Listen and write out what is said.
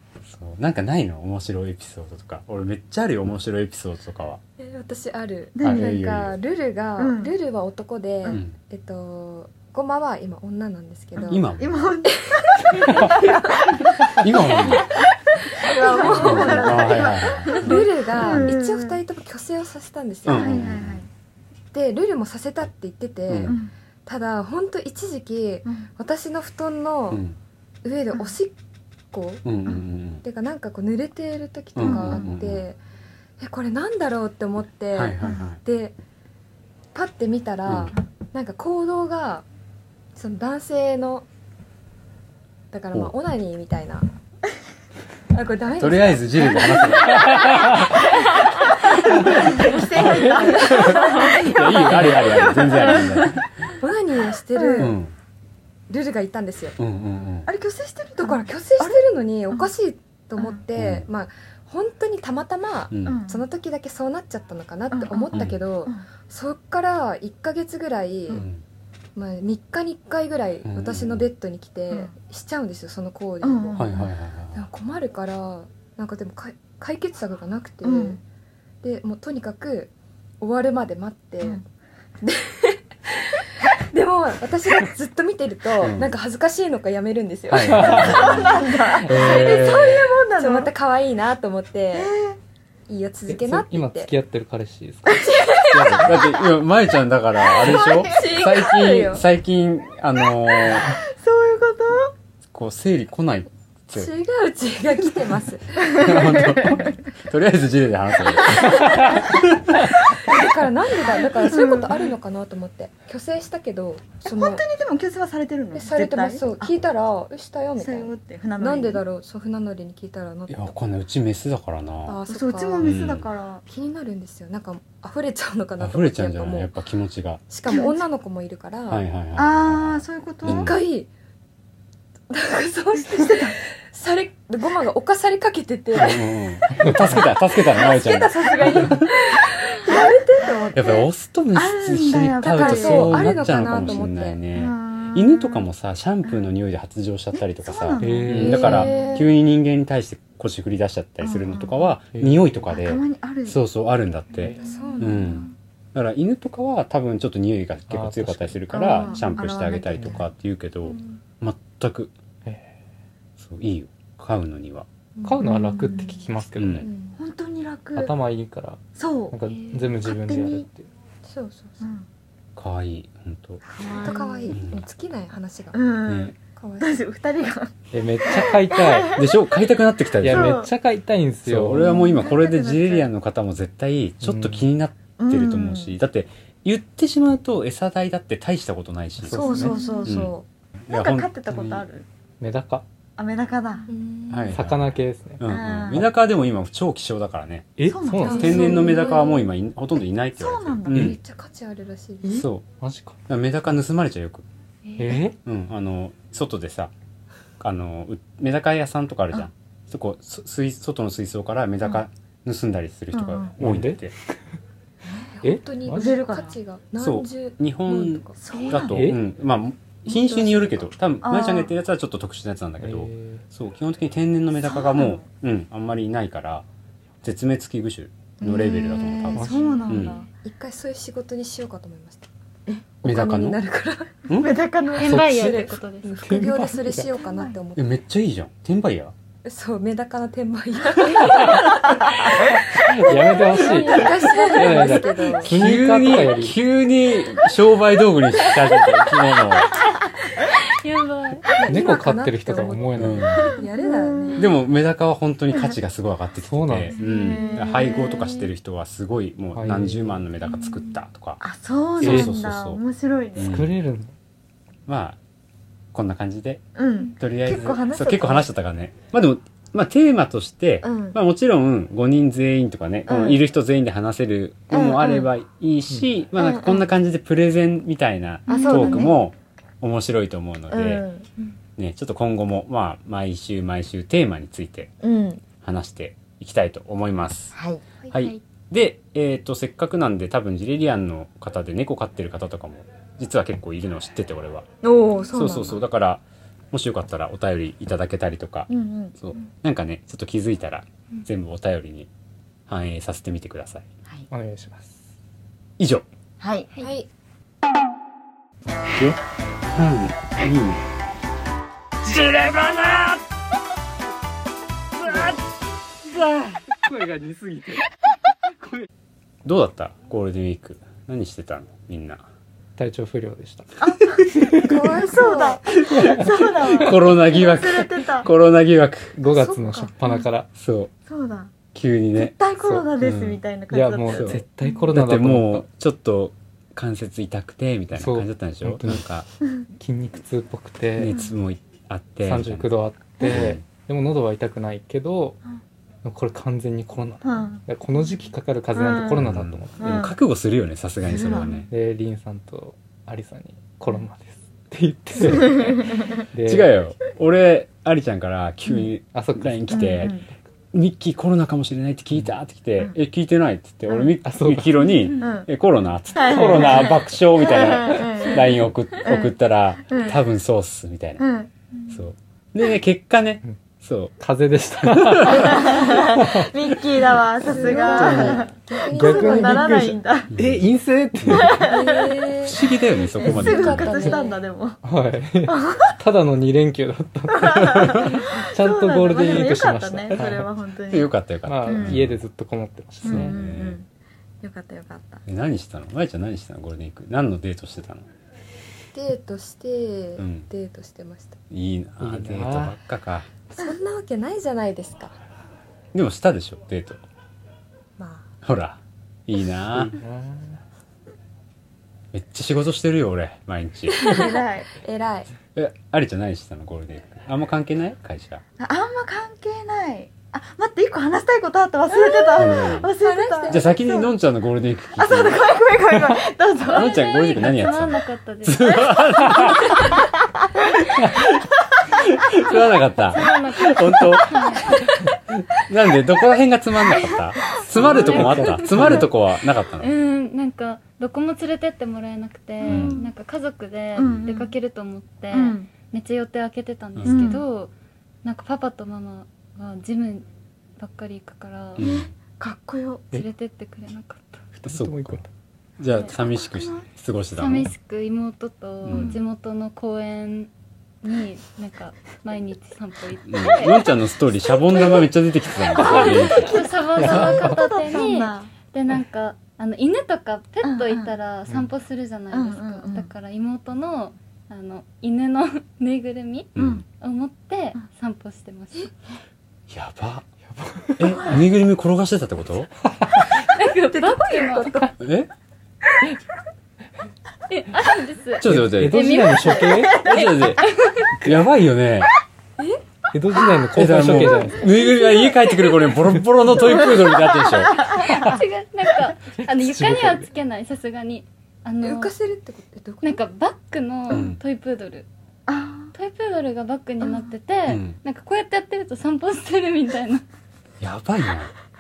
うなんかないの面白いエピソードとか俺めっちゃあるよ面白いエピソードとかは、え私あるあ何いやいなやんかルルが、うんルルは男で、うん、えっとゴマは今女なんですけど今も今本当に今も今も今あははいはいもルルがうん一応二人とも虚勢をさせたんですよ、うんはいはいはいでルルもさせたって言ってて、ううんただほんと一時期うん私の布団はいのうん上でおしっこ、うんうんうんていうかなんかこう濡れている時とかあうって、んうんうんうんえこれなんだろうって思って、うんはいはいはいでパッて見たら、なんか行動がその男性のだからまあおオナニーみた いなあこれダメとでりすあえずジルに話せばいやいいよありありあり全然あり全然 オナニーをしてうるんルルがいたんですよ、うんうんあれ虚勢してるだとかから虚勢してるのにんおかしいと思って、うまあ本当にたまたま、うんうんその時だけそうなっちゃったのかなって思ったけど、うんうんそっから1ヶ月ぐらい、うんまあ、3日に1回ぐらいうん私のベッドに来て、うんしちゃうんですよその行為を、うんうんはいはいはいはいいや困るからなんかでもかい解決策がなくて、うんでもうとにかく終わるまで待って、うんで でも私がずっと見てると、うんなんか恥ずかしいのかやめるんですよ、はいはいなんだえーそうなそうまのた可愛いなと思って、いいよ続けなってえそれ言今って付き合ってる彼氏ですかだって今まゆちゃんだからあれで しょ最違うよ近最近あのーそういうことこう生理来ないって違う違う来てます 本当とりあえずジルで話せばいいだからなんでだだからそういうことあるのかなと思って虚勢したけのその本当にでも虚勢はされてるのえされてますそう絶聞いたら「えしたよ」対みさたれいよなって船乗りなんでだろうそう船乗りに聞いたらなんいやわかんないうちメスだからなあそそうっうかちもメスだから気になるんですよなんか溢れちゃうのかなと溢思れってちゃうんじゃないややっっぱもぱ気持ちがうしかも女の子もいるから、はいはいはいああそういうことうん一回なんかそうしてされゴマが犯されかけててうんうんうん助けた助けたらまゆちつゃけんがたさすがにやっぱりオスとメス一緒にあるん飼だようとそうなっちゃうのかもしれなだからそうあるのかなと思っていうねーん犬とかもさシャンプーの匂いで発情しちゃったりとかえそうなさのうへんえだからへー急に人間に対して腰振り出しちゃったりするのとかはうん匂いとかあたでまにあるそうそうあるんだってそううなんだ、んだから犬とかは多分ちょっと匂いが結構強かったりするかあー確からにシャンプーしてあげたりとかって言うけど全くへそういいよ飼うのには飼うのは楽って聞きますけどうね、ん本当に楽頭いいからそなんうか全部自分でやるっていうそうそううそうん可愛い本当ほんと可愛い、うんもう尽きない話がうんね可愛い大丈夫二人がえめっちゃ飼いたいでしょ飼いたくなってきたいでしやょそうめっちゃ飼いたいんですそうよ俺はもう今これでジレリアンの方も絶対ちょっと気になってると思うし、だって言ってしまうと餌代だって大したことないしそそううですそうねそうそいうやなんか飼ってたことあるメダカあメダカだうんはい魚系ですね本当にうんううんんメダカはでも今超希少だからねえそそううななんだんですか天然のメダカはもう今いほとんどいないって言われてるそうなんだめっちゃ価値あるらしいでうすんそうだかマジからメダカ盗まれちゃうよくえうんあの外でさあのうメダカ屋さんとかあるじゃあんそこす水外の水槽からメダカ盗んだりする人がうん多いんだって、え本当にマジ価値が何十日本そうなだのと、えうんまあ品種によるけど多分あーまゆちゃんがやってるやつはちょっと特殊なやつなんだけど、えそう基本的に天然のメダカがもうう、ん、あんまりいないから絶滅危惧種のレベルだと思う多へー分そうなんだ、一回そういう仕事にしようかと思いましたメダカお金にのなるからメダカの転売屋ってことですか副業でそれしようかなって思っえめっちゃいいじゃん転売屋てそうメダカの転売屋ーやめてほしい昔なんですけどスニーカーとかより急に商売道具にし始めた生やばい猫飼ってる人とは思えきない、物を、やるだろううねん、でもメダカは本当に価値がすごい上がってきててそうなんですうねん、配合とかしてる人はすごいもうはい何十万のメダカ作ったとか、あそうそうなそうんそうだそう面白いね作れるのまあこんな感じでうんとりあえず結構話しちゃそったう結構話しちゃったからねまあでも、まあ、テーマとして、うんまあ、もちろん5人全員とかね、うんこのいる人全員で話せるのもあればいいし、んまあ、なんかこんな感じでプレゼンみたいなあそうだねトークも面白いと思うので、うんね、ちょっと今後も、まあ、毎週毎週テーマについてうん話していきたいと思います。はいはいで、えっとせっかくなんで多分ジレリアンの方で猫飼ってる方とかも実は結構いるのを知ってて俺は。おおそそうなんうだそうそうだからもしよかったらお便りいただけたりとかうんうんそうなんかねちょっと気づいたら全部お便りに反映させてみてくださいはいお願いします以上はいはういんいいね声が似すぎてどうだったゴールデンウィーク何してたのみんな体調不良でしたかわいそそううだだそうだわコロナ疑 惑忘れてたコロナ疑惑5月の初っ端からそうそうだ急にね絶対コロナですそうみたいない感じだやったもようそねう絶対コロだナっだとても思っうちょっと関節痛くてみたいな感じだったんでしそうょ本当になんかた筋肉痛っぽくて熱もあって39度度あってでも喉は痛くないけどこれ完全にコロナうんこの時期かかる風邪なんてコロナだと思ってでも覚悟するよねさすがにそれはねでリンさんとアリさんに「コロナです」って言 って違うよよ俺アリちゃんから急にあそっか LINE 来て、うんうんミッキーコロナかもしれないって聞いたって来て、うんえ、聞いてないって言って、うん俺ミあそうッだキーヒロに、うんえ、コロナっつって、 はいコロナ爆笑みたいなうんうん LINE 送っ送ったらうん、多分そうっす、みたいな。うんそう。でね、結果ねうん、そう。風邪でしたミッキーだわさすが逆す逆ぐににならないんだえ、陰性って。不えー思議だよね、そこすまぐで。復活したんだでも はいただの2連休だったちゃんとゴールデンウィークしまそうしなんだでもよかったねそれたは本当によかったよかっまた。あうん家でずっとこもってましうたんうんうねんよかったよかったえ何したのまゆちゃん何したのゴールデンウィーク。何のデートしてたのデートしてうんデートしてましたいいなあいいなあデートばっかか。そんなわけないじゃないですかでもしたでしょ、デート。まほら。いいなあいいなめっちゃ仕事してるよ、俺。毎日。偉いあ偉いえ、ありちゃん何してたのゴールデンウィーク。あんま関係ない会社。ああんま関係ないあ待って一個話したいことあった忘れてたうん忘れてたじゃあ先にのんちゃんのゴールデンウィーク聞いて。あそうだごめんごめんごめんごめんどうぞのんちゃんゴールデンウィーク何やってつたまんのなかったです つつまんなかった。まんなかっ本当なんで、どこら辺がつまんなかったつまるとこもあった。つまるとこはなかったたの。うんなんかどこも連れてってもらえなくて、んなんか家族でうん出かけると思って、うんめっちゃ予定開けてたんですけど、なんかパパとママはジムばっかり行くからうんかっこよ連れてってくれなかった、そともっ行こかう。じゃあ寂しくし過ごしてたの寂しく妹とうん地元の公園になんか毎日散歩行っうて ん、のんちゃんのストーリー、シャボン玉めっちゃ出てきてたの。そうシャボン玉片手にだでなんかあの犬とかペットいたら散歩するじゃないですか、うんうんうんだから妹のあの犬の ぬいぐるみうん。を持ってうん散歩してましやば。え、ぬいぐるみ転がしてたってことたなんかバッグのええあるんですちょっと待っ江て。戸時代の処刑えちょっと待って。やばいよね。江戸時代の公え、だ開から処も刑じゃないでう、ぬいぐるみは家帰ってくる頃にボロボロのトイプードルになってるでしょ。違うなんかあの床にはつけないさすがにあ浮のかせるってことえどういうことなんかバッグうんのトイプードルあトイプードルがバッグになってて、うんなんかこうやってやってると散歩してるみたいなやばいな。